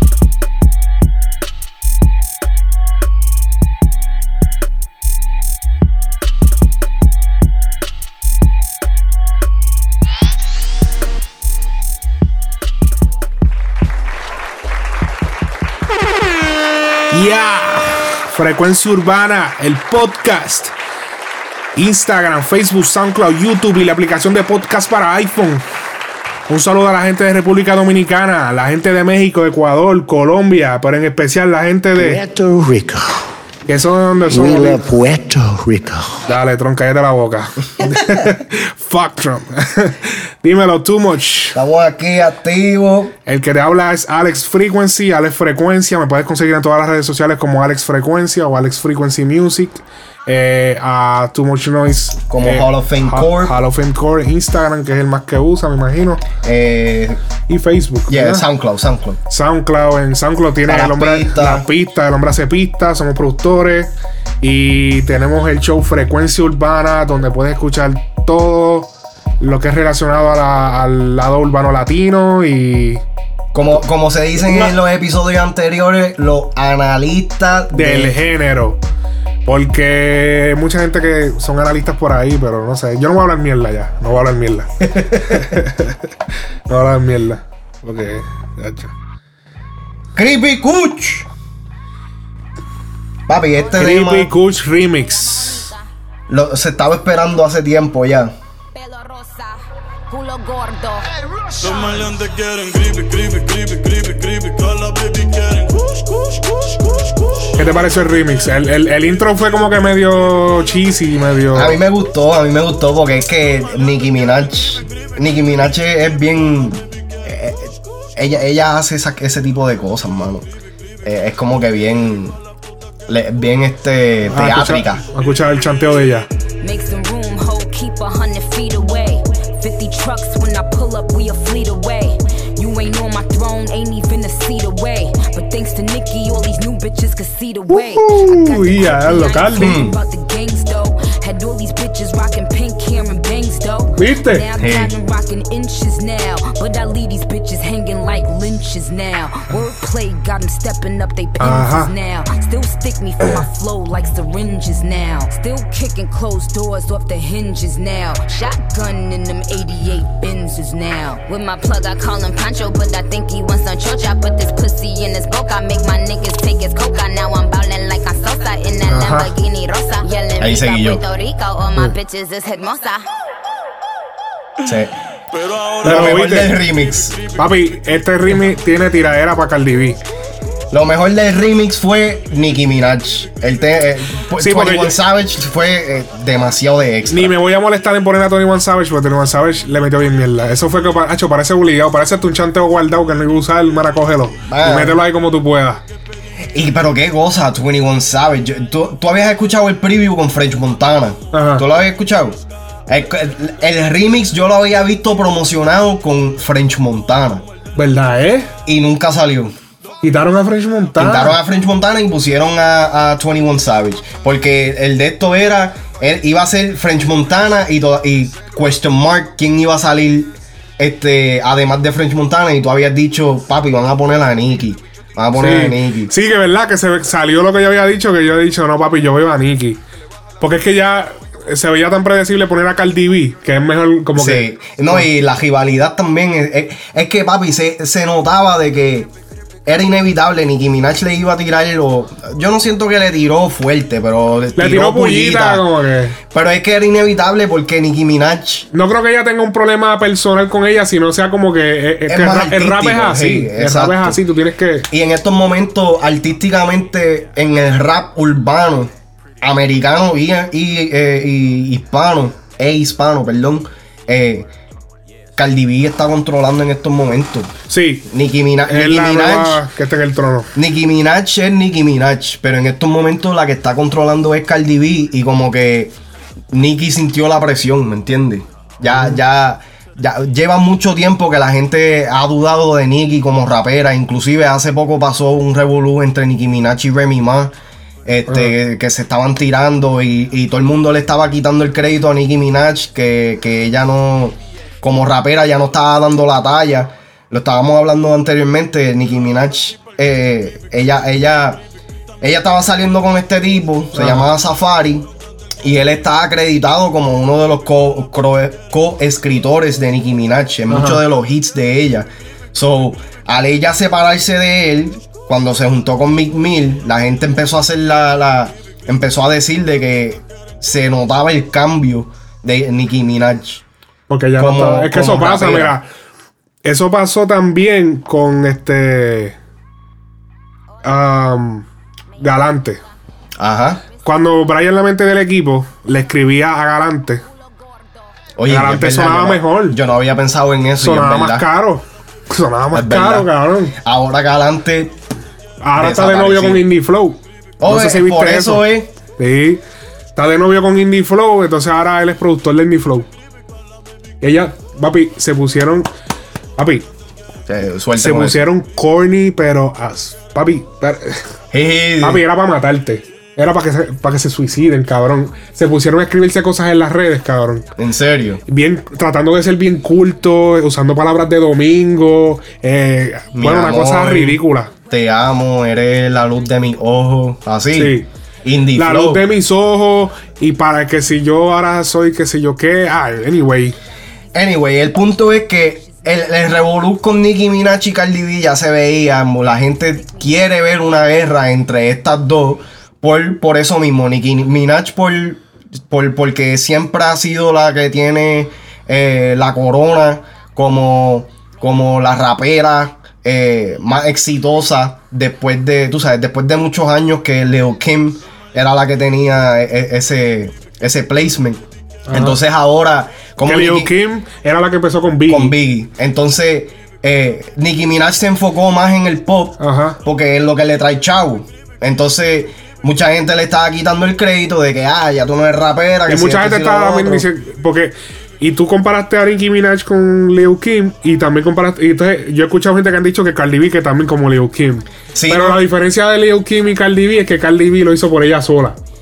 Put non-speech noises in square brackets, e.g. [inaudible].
Frecuencia Urbana, el podcast. Instagram, Facebook, SoundCloud, YouTube y la aplicación de podcast para iPhone. Un saludo a la gente de República Dominicana, la gente de México, Ecuador, Colombia, pero en especial la gente de. Puerto Rico. que son donde We son. love Puerto Rico. Dale, Tron, cállate la boca. [laughs] Fuck Trump. Dímelo, too much. Estamos aquí activos. El que te habla es Alex Frequency, Alex Frecuencia. Me puedes conseguir en todas las redes sociales como Alex Frecuencia o Alex Frequency Music. Eh, a Too Much Noise. Como eh, Hall of Fame Ha- Core. Hall of Fame Core, Instagram, que es el más que usa, me imagino. Eh, Y Facebook. yeah, ¿verdad? SoundCloud, SoundCloud. SoundCloud. En SoundCloud tiene el hombre, las pistas. las pistas, el hombre hace pistas, somos productores. Y tenemos el show Frecuencia Urbana, donde puedes escuchar todo lo que es relacionado a la- al lado urbano latino y Como, como se dicen en los episodios anteriores, los analistas del de- género. Porque mucha gente que son analistas por ahí, pero no sé. Yo no voy a hablar mierda ya. No voy a hablar mierda. [laughs] no voy a hablar mierda. Porque, ya. Creepy Kuch. Papi, este Creepy tema Kuch Remix. lo- se estaba esperando hace tiempo ya. Pelo rosa, culo gordo. Los maleantes quieren creepy, creepy, creepy, creepy, creepy. Todas las baby quieren kush, kush, kush, kush, kush. ¿Qué te pareció el remix? El, el- el intro fue como que medio cheesy, medio. A mí me gustó, a mí me gustó porque es que Nicki Minaj, Nicki Minaj es bien, eh, ella, ella hace esa- ese tipo de cosas, mano. Eh, es como que bien, bien este Ah, teátrica. escucha- escucha el chanteo de ella. All these new bitches could see the way. I got Uy, the ya, crooked local. line, about the gangs though. Had all these bitches rocking pink hair and bangs though. ¿Viste? Now Hey. I've been rocking inches now. But I leave these bitches hanging like lynches now. Wordplay got them stepping up they Uh-huh. now. Still stick me for my flow like syringes now. Still kicking closed doors off the hinges now. Shotgun in them 88 Benzes now. With my plug, I call him Pancho, but I think he wants some chocha. Put this pussy in his boca, make my niggas take his coca. Now I'm ballin' like I'm Sosa in that Ajá. Lamborghini Rosa. Yelling Ahí seguí yo. Puerto Rico, all my bitches is hermosa. Sí. Pero ahora Pero Lo mejor viste. del remix. Papi, este remix tiene tiradera para Cardi B. Lo mejor del remix fue Nicki Minaj. El te, eh, pu- Sí, porque 21 yo- Savage fue eh, demasiado de extra. Ni me voy a molestar en poner a Tony One Savage porque Tony One Savage le metió bien mierda. Eso fue que, hacho, parece obligado. Parece tu un chanteo guardado que no iba a usar. Mira, cógelo. Ah. Y mételo ahí como tú puedas. Y pero qué cosa, 21 Savage. ¿Tú, tú habías escuchado el preview con French Montana. Ajá. ¿Tú lo habías escuchado? El, el- el remix yo lo había visto promocionado con French Montana. ¿Verdad, eh? Y nunca salió. Quitaron a French Montana. Quitaron a French Montana y pusieron a, a 21 Savage. Porque el de esto era. él iba a ser French Montana y, toda- y question mark quién iba a salir. Este, además de French Montana. Y tú habías dicho, papi, van a poner a Nicky. Van a poner a Sí, Nicky. sí, que verdad que se salió lo que yo había dicho. Que yo he dicho, no, papi, yo veo a Nicky. Porque es que ya se veía tan predecible poner a Cardi B. Que es mejor como Sí, que. no, y la rivalidad también. Es, que, papi, se, se notaba de que era inevitable. Nicki Minaj le iba a tirar. Lo, yo no siento que le tiró fuerte, pero le, Le tiró pullita, como que. Pero es que era inevitable porque Nicki Minaj. No creo que ella tenga un problema personal con ella, sino sea como que, eh, eh, Es que el, más rap, el rap es así. sí, el rap es así, tú tienes que. Y en estos momentos, artísticamente, en el rap urbano, americano y, y, eh, y hispano, e hispano, perdón, eh, Cardi B está controlando en estos momentos. Sí. Nicki Mina- Es Nicki la Minaj. que está en el trono. Nicki Minaj es Nicki Minaj, pero en estos momentos la que está controlando es Cardi B y como que Nicki sintió la presión, ¿me entiendes? Ya, ya, ya lleva mucho tiempo que la gente ha dudado de Nicki como rapera, inclusive hace poco pasó un revolú entre Nicki Minaj y Remy Ma Este, que se estaban tirando y, y todo el mundo le estaba quitando el crédito a Nicki Minaj, que, que ella no, como rapera, ya no estaba dando la talla. Lo estábamos hablando anteriormente, Nicki Minaj, eh, ella, ella, ella estaba saliendo con este tipo, se llamaba Safari, y él está acreditado como uno de los co- co-escritores de Nicki Minaj en muchos de los hits de ella. So, al ella separarse de él, cuando se juntó con Mick Mill, la gente empezó a hacer la, la- empezó a decir de que se notaba el cambio de Nicki Minaj. Porque ya Como- no está. Es que eso pasa, rapera. mira. Eso pasó también con este. um, Galante. Ajá. Cuando Brian, la mente del equipo, le escribía a Galante, Oye, Galante verdad, sonaba yo no- mejor. Yo no había pensado en eso. es sonaba más caro. Sonaba más caro, cabrón. Ahora Galante. Ahora está de novio con Indie Flow. No Oye, sé si viste por eso. eso es. Sí. Está de novio con Indie Flow, entonces ahora él es productor de Indie Flow. Ella, papi, se pusieron. Papi, Eh, se eso. pusieron corny, pero. as- papi, per- Jeje. papi, era para matarte. Era para que, se, para que se suiciden, cabrón. Se pusieron a escribirse cosas en las redes, cabrón. En serio. Bien, tratando de ser bien culto, usando palabras de domingo. eh, bueno, una cosa ridícula. Te amo, eres la luz de mis ojos. Así. Sí. Indie La Flow. luz de mis ojos. Y para que si yo ahora soy que si yo qué. Ah, anyway. Anyway, el punto es que el, el revolú con Nicki Minaj y Cardi B ya se veía. La gente quiere ver una guerra entre estas dos. Por, por eso mismo, Nicki Minaj por, por, porque siempre ha sido la que tiene eh, la corona como, como la rapera eh, más exitosa después de, tú sabes, después de muchos años que Leo Kim era la que tenía e- e- ese, ese placement. Entonces ahora, como que Nicki- Kim era la que empezó con Biggie. con Biggie. Entonces, eh, Nicki Minaj se enfocó más en el pop Ajá. porque es lo que le trae chavo. Entonces, mucha gente le estaba quitando el crédito de que, ah, ya tú no eres rapera. Que Y mucha gente está. Porque. Y tú comparaste a Nicki Minaj con Lil Kim. Y también comparaste. Y entonces yo he escuchado gente que han dicho que Cardi B que también como Lil Kim. Sí. Pero la diferencia de Lil Kim y Cardi B es que Cardi B lo hizo por ella sola.